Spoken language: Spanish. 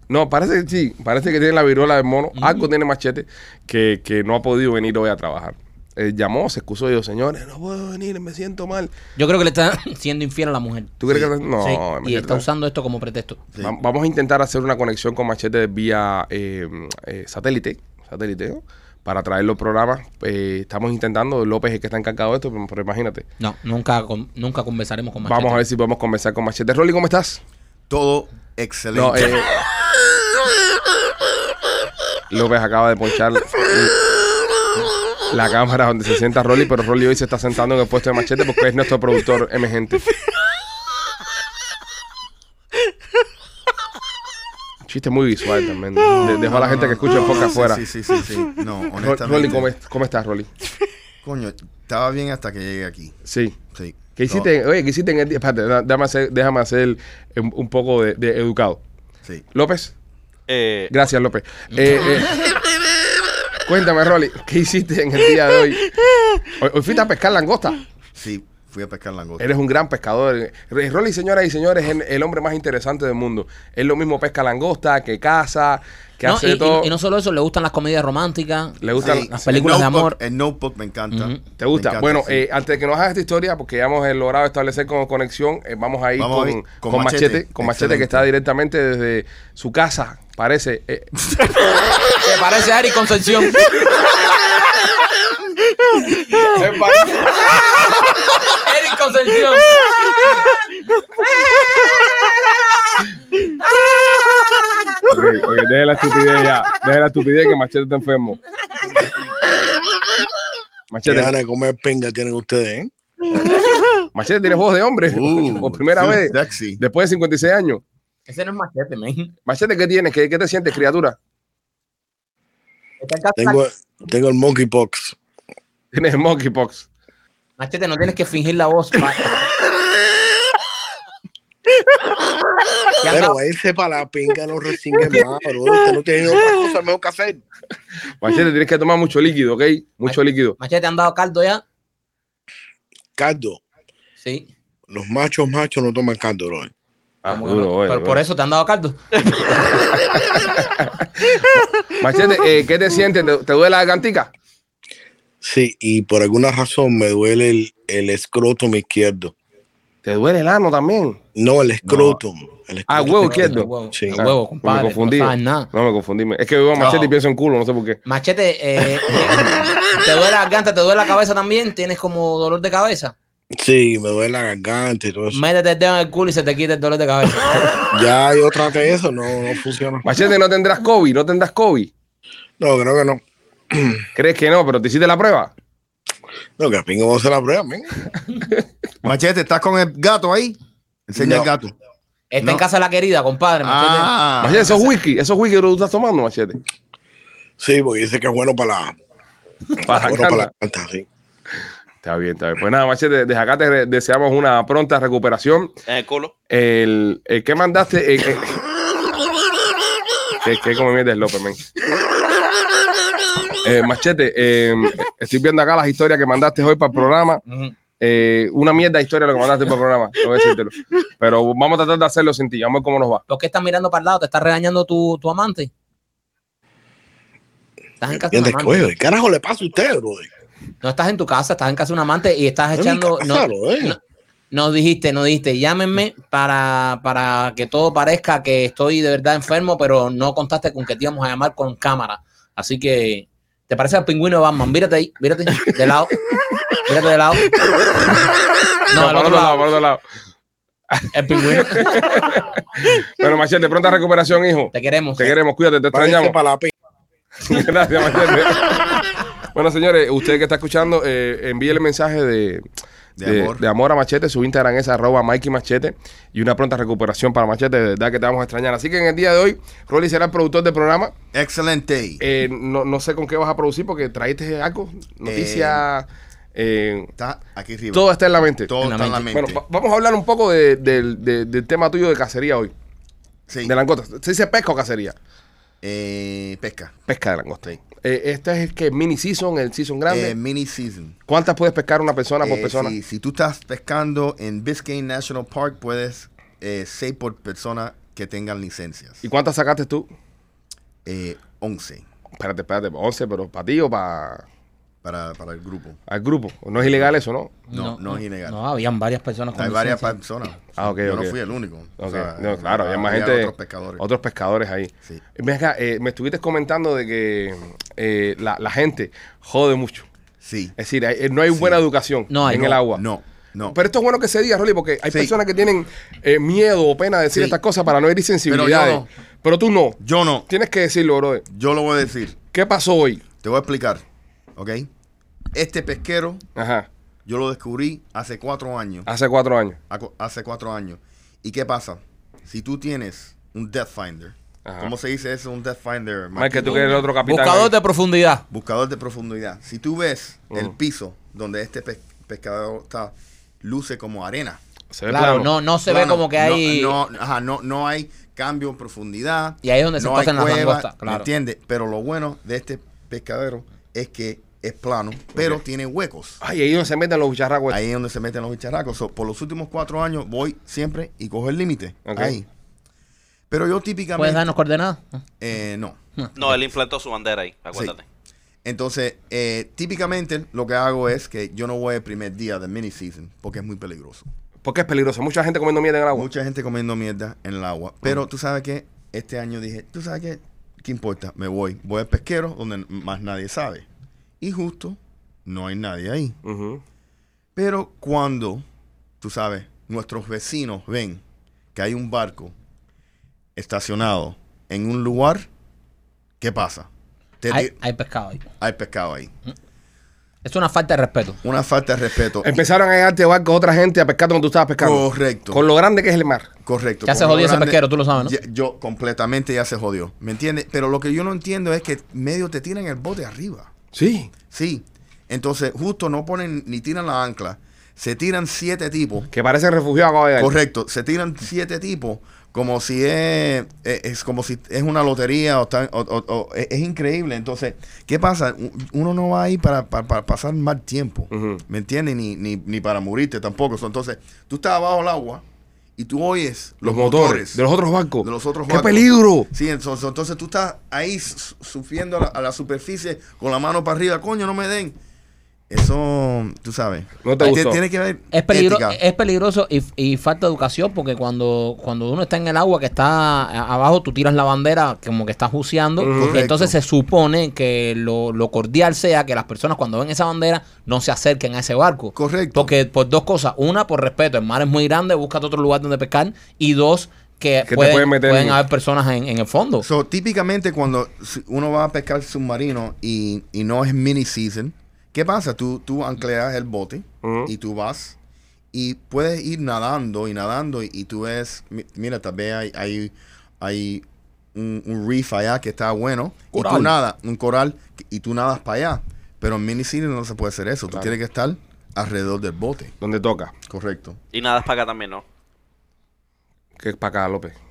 No, parece que sí, parece que tiene la viruela del mono. Algo tiene machete que, que no ha podido venir hoy a trabajar. Eh, llamó, se excusó y dijo, señores, no puedo venir, me siento mal. Yo creo que le está siendo infiel a la mujer. ¿Tú crees que no? Sí, y está usando esto como pretexto. Va- Vamos a intentar hacer una conexión con Machete vía eh, eh, satélite, satélite, ¿no? Para traer los programas. Eh, estamos intentando, López es el que está encargado de esto, pero, pero imagínate. No, nunca, con- nunca conversaremos con Machete. Vamos a ver si podemos conversar con Machete. Rolly, ¿cómo estás? Todo excelente. No, eh, López acaba de ponchar la cámara donde se sienta Rolly, pero Rolly hoy se está sentando en el puesto de machete porque es nuestro productor emergente. Chiste muy visual también. De- Dejo a la gente que escucha el podcast Sí, afuera. Sí, sí, sí, sí. No, Ro- honestamente. Rolly, ¿cómo, es- ¿cómo estás, Rolly? Coño, estaba bien hasta que llegué aquí. Sí. Sí. ¿Qué hiciste? Oye, ¿qué hiciste en el día? Espérate, da- déjame hacer, déjame hacer un, un poco de, de educado. Sí. López. Eh, Gracias, López. Eh, eh, cuéntame, Rolly, ¿qué hiciste en el día de hoy? Hoy, hoy fuiste a pescar langosta. Sí, fui a pescar langosta. Eres un gran pescador. Eh, Rolly, señoras y señores, es el, el hombre más interesante del mundo. Es lo mismo pesca langosta, que caza, que No, hace y, de todo. y- y no solo eso, le gustan las comedias románticas. Le gustan Sí, las el películas de amor. El notebook me encanta. ¿Te gusta? Encanta, bueno, sí. eh, antes de que nos hagas esta historia, porque ya hemos eh, logrado establecer con conexión, eh, vamos a ir Vamos a con, ir con con Machete, Machete. con Machete que está directamente desde su casa, parece. eh, ¿Te parece Ari Concepción? Eric Concepción. ok, ok, deje la estupidez ya. Deje la estupidez que Machete está enfermo. Qué Machete, ganas de comer pinga tienen ustedes, ¿eh? Machete tiene voz de hombre. Uh, por primera sí, vez. Sexy. Después de 56 años. Ese no es Machete, man. Machete, ¿qué tienes? ¿Qué, qué te sientes, criatura? Tengo, tengo el monkeypox. Tienes monkeypox. Machete, no tienes que fingir la voz. Pero váyase para la pinga, no resingue más, bro. Usted no tiene otra cosa mejor que hacer. Machete, tienes que tomar mucho líquido, ¿ok? Mucho líquido. Machete, ¿te han dado caldo ya? Caldo. Sí. Los machos machos no toman caldo, bro. Ah, ¿Cómo que duro, no? oye, por eso te han dado caldo. Machete, eh, ¿qué te sientes? ¿Te, te duele la gargantica? Sí, y por alguna razón me duele el, el escrotum izquierdo. ¿Te duele el ano también? No, el escrotum. El Ah, huevo izquierdo. El huevo, Sí. el Ah, huevo, Me compadre. confundí. No sabes nada. No, me confundí. Es que veo a Machete y pienso en culo, no sé por qué. Machete, eh, ¿te duele la garganta? ¿Te duele la cabeza también? ¿Tienes como dolor de cabeza? Sí, me duele la garganta y todo eso. Métete el dedo en el culo y se te quita el dolor de cabeza. Ya yo traté eso, no, no funciona. Machete, no tendrás COVID, no tendrás COVID. No, creo que no. ¿Crees que no? Pero te hiciste la prueba. No, que pinga vamos a hacer la prueba, men. Machete, ¿estás con el gato ahí? Enseña No. el gato. Está No. en casa la querida, compadre. Machete. Ah. Machete, eso es whisky. Eso es whisky que tú estás tomando, Machete. Sí, porque dice que es bueno para la, Para bueno para la la canta, sí. Está bien, está bien. Pues nada, Machete, desde acá te deseamos una pronta recuperación. en el culo. El, el que mandaste. El, el- que, que como mierda es López, men. Eh, machete, eh, estoy viendo acá las historias que mandaste hoy para el programa. Eh, una mierda de historia lo que mandaste para el programa, tengo que decírtelo. Pero vamos a tratar de hacerlo sin ti. Vamos a ver cómo nos va. ¿Por qué estás mirando para el lado? ¿Te está regañando tu, tu amante? Estás en casa ¿qué carajo le pasa a usted, bro? No estás en tu casa, estás en casa de un amante y estás echando. casa, no, bro, eh. no, no dijiste, no dijiste, llámenme para, para que todo parezca que estoy de verdad enfermo, pero no contaste con que te íbamos a llamar con cámara. Así que, ¿te parece al pingüino de Batman? Mírate ahí, mírate de lado. Mírate de lado. No, No, al para otro lado, para otro lado. El pingüino. Pero Machete, pronta recuperación, hijo. Te queremos. Te queremos, cuídate, te extrañamos. para la. Gracias, Machete. bueno, señores, usted que está escuchando, eh, envíele mensaje de, De amor. de amor a Machete. Su Instagram es arroba Mikey Machete. Y una pronta recuperación para Machete. De verdad que te vamos a extrañar. Así que en el día de hoy, Rolly será el productor del programa. Excelente. Eh, no, no sé con qué vas a producir porque traíste algo, noticias. eh, está aquí arriba. todo está en la mente. Todo En la está en la mente. Bueno, va- vamos a hablar un poco de- del- de- del tema tuyo de cacería hoy. sí. De langosta. ¿Se dice pesca o cacería? Eh, pesca. Pesca de langosta. Sí. Eh, este es el que mini season, el season grande. Eh, mini season. ¿Cuántas puedes pescar una persona por Eh, persona? Si, si tú estás pescando en Biscayne National Park, puedes eh, seis por persona que tengan licencias. ¿Y cuántas sacaste tú? Eh, 11 Espérate, espérate, 11, pero para ti o para para, para el grupo. el grupo. No es ilegal eso, ¿no? No, no es ilegal. No, habían varias personas con Hay varias licencia. personas. Ah, ok, Yo no fui el único. Ok, O sea, no, claro, había más gente. Otros pescadores. Otros pescadores ahí. Sí. Eh, me estuviste comentando de que eh, la, la gente jode mucho. Sí. Es decir, hay- no hay Sí. buena educación No hay, en no, el agua. No, no. Pero esto es bueno que se diga, Rolly, porque hay Sí. personas que tienen eh, miedo o pena de decir Sí. estas cosas para no herir sensibilidades. no. Pero tú no. Yo no. Tienes que decirlo, bro. Yo lo voy a decir. ¿Qué pasó hoy? Te voy a explicar. ¿Ok? Este pesquero, Ajá. yo lo descubrí hace cuatro años. Hace cuatro años. Hace cuatro años. ¿Y qué pasa? Si tú tienes un Death Finder, Ajá. ¿cómo se dice eso? Un Death Finder. Más que tú Marquito? que eres el otro capitán. Buscador ahí. de profundidad. Buscador de profundidad. Si tú ves el piso donde este pe- pescador está, luce como arena. Se ve Claro, plano. no, no se ve como que hay. No, no, ajá, no, no hay cambio en profundidad. Y ahí es donde se pasan las langostas, ¿Me claro. entiendes? Pero lo bueno de este pescadero es que es plano, pero tiene huecos. Ay, ahí donde se meten los bicharracos. Ahí es donde se meten los bicharracos. So, por los últimos cuatro años voy siempre y cojo el límite. Ok. Ahí. Pero yo típicamente. ¿Puedes darnos coordenadas? eh, no. No, él implantó su bandera ahí, acuérdate. Entonces, eh, típicamente lo que hago es que yo no voy el primer día de mini season porque es muy peligroso. Porque es peligroso. Mucha gente comiendo mierda en el agua. Mucha gente comiendo mierda en el agua. Pero tú sabes que este año dije, tú sabes que, ¿qué importa? Me voy. Voy al pesquero donde más nadie sabe. Y justo no hay nadie ahí. Pero cuando, tú sabes, nuestros vecinos ven que hay un barco estacionado en un lugar, ¿qué pasa? Te- Hay, pescado ahí. hay pescado ahí. Es una falta de respeto. Una falta de respeto. Empezaron a llegarte barcos otra gente a pescar donde tú estabas pescando. Correcto. Con lo grande que es el mar. Correcto. Ya Con se jodió ese grande- pesquero, tú lo sabes, ¿no? Ya- yo completamente ya se jodió. ¿Me entiendes? Pero lo que yo no entiendo es que medio te tiran el bote arriba. Sí. Sí. Entonces, justo no ponen ni tiran la ancla. Se tiran siete tipos. Que parecen refugiados acá de llegar. Correcto. Se tiran siete tipos como si es, es, como si es una lotería o, está- o- o- o- es, es increíble. Entonces, ¿qué pasa? Uno no va ahí para, para- para pasar mal tiempo. ¿Me entiendes? Ni, ni, ni para morirte tampoco. Entonces, tú estás abajo del agua y tú oyes Los, motores, de los otros barcos. de los otros ¡Qué barcos. peligro! Sí, entonces, entonces tú estás ahí su- sufriendo a la, a la superficie con la mano para arriba. Coño, no me den. Eso, tú sabes. No te gustó. Tiene que ver Es, peligro, es peligroso y, y falta de educación porque cuando, cuando uno está en el agua que está abajo, tú tiras la bandera como que estás buceando. Entonces se supone que lo, lo cordial sea que las personas cuando ven esa bandera no se acerquen a ese barco. Correcto. Porque por dos cosas. Una, por respeto, el mar es muy grande, búscate otro lugar donde pescar. Y dos, que, pueden, pueden meter pueden en- haber personas en, en el fondo. So, típicamente cuando si uno va a pescar submarino y, y no es mini season, ¿qué pasa? Tú, tú ancleas el bote y tú vas y puedes ir nadando y nadando y, y tú ves, mi- mira, tal vez hay, hay, hay un, un reef allá que está bueno y tú nadas, un coral, y tú nadas para allá. Pero en mini season no se puede hacer eso. Claro. Tú tienes que estar alrededor del bote. Donde toca. Correcto. Y nada es para acá también, ¿no? Que es para acá, López.